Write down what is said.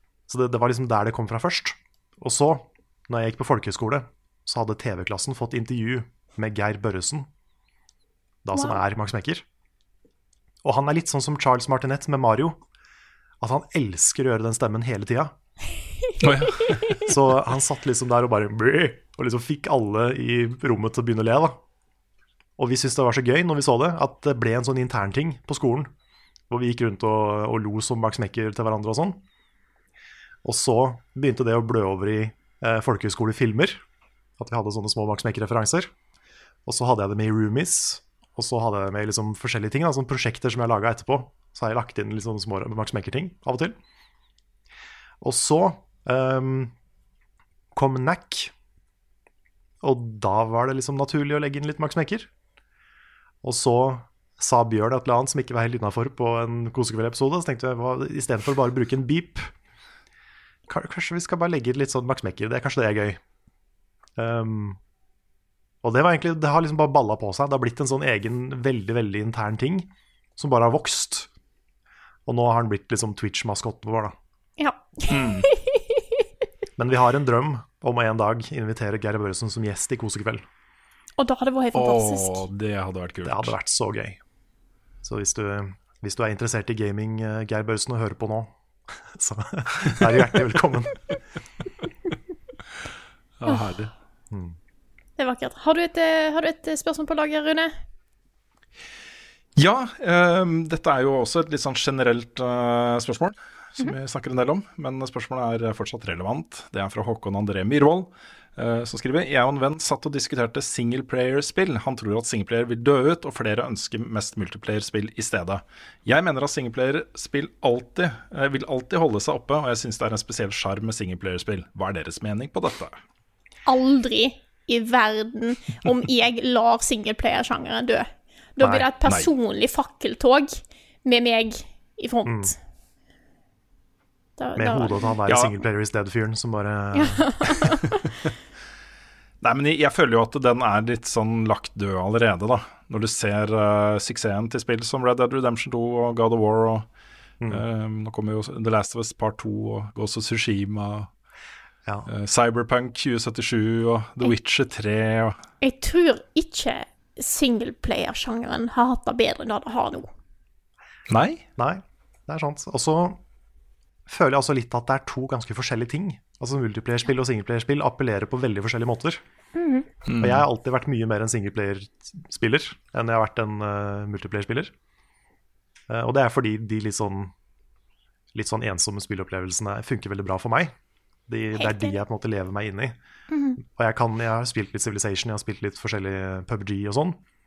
så det, det var liksom der det kom fra først. Og så, når jeg gikk på folkehøyskole, så hadde TV-klassen fått intervju med Geir Børresen, da som Wow. er Max Mekker. Og han er litt sånn som Charles Martinet med Mario. At han elsker å gjøre den stemmen hele tida. så han satt liksom der og bare Og liksom fikk alle i rommet til å begynne å le. da Og vi syntes det var så gøy når vi så det, at det ble en sånn internting på skolen. Hvor vi gikk rundt og, og lo som Max Mekker til hverandre og sånn. Og så begynte det å blø over i eh, folkehøyskolefilmer. At vi hadde sånne små Max Mekke-referanser. Og så hadde jeg det med i Roomies. Og så hadde jeg det med liksom forskjellige ting, da, sånne prosjekter som jeg laga etterpå. Så har jeg lagt inn litt sånne små Max Mekker-ting av og til. Og så um, kom NAC. Og da var det liksom naturlig å legge inn litt Max Mekker. Og så sa Bjørn et eller annet som ikke var helt innafor på en Kosekveld-episode. Så tenkte jeg istedenfor bare å bruke en beep, kanskje vi skal bare legge litt sånn Max Mekker. Det er kanskje det er gøy. Um, og det var egentlig, det har liksom bare balla på seg. Det har blitt en sånn egen, veldig veldig intern ting som bare har vokst. Og nå har han blitt liksom Twitch-maskotten vår, da. Ja. Men vi har en drøm om å en dag invitere Geir Børresen som gjest i Kosekveld. Og da hadde det vært helt fantastisk. Åh, det hadde vært kult. Det hadde vært så gøy. Så hvis du, hvis du er interessert i gaming, eh, Geir Børresen, og hører på nå, så er du hjertelig velkommen. Ja, herlig. Det er vakkert. Har du et, eh, har du et spørsmål på lager, Rune? Ja, Um, dette er jo også et litt sånn generelt uh, spørsmål, som vi snakker en del om. Men spørsmålet er fortsatt relevant. Det er fra Håkon André Myhrvold, eh, som skriver Jeg og en venn satt og diskuterte singleplayer-spill. Han tror at singleplayer vil dø ut, og flere ønsker mest multiplayer-spill i stedet. Jeg mener at singleplayer-spill alltid eh, vil alltid holde seg oppe, og jeg syns det er en spesiell sjarm med singleplayer-spill. Hva er deres mening på dette? Aldri i verden om jeg lar singleplayer-sjangeren dø. Da blir det et nei. personlig fakkeltog med meg i front. Da- Med da- hodet til han der Ja. singleplayer is dead-fyren som bare Nei, men jeg, jeg føler jo at den er litt sånn lagt død allerede, da. Når du ser eh, suksessen til spill som Red Dead Redemption 2 og God of War og eh, Nå kommer jo The Last of Us Part 2 og Ghost of Tsushima. Uh, Cyberpunk 2077 og The Witcher 3 og Jeg tror ikke singleplayer-sjangeren har hatt det bedre enn det det har nå. Nei? Nei, det er sant. Og så føler jeg også litt at det er to ganske forskjellige ting. Altså Multiplayerspill og singleplayerspill appellerer på veldig forskjellige måter. Mhm. Og jeg har alltid vært mye mer en singleplayerspiller enn jeg har vært en uh, multiplayerspiller. Uh, og det er fordi de litt sånn, litt sånn ensomme spillopplevelsene funker veldig bra for meg. De, det er de jeg på en måte lever meg inn i. Mhm. Og jeg, kan, jeg har spilt litt Civilization, jeg har spilt litt forskjellig PubG og sånn.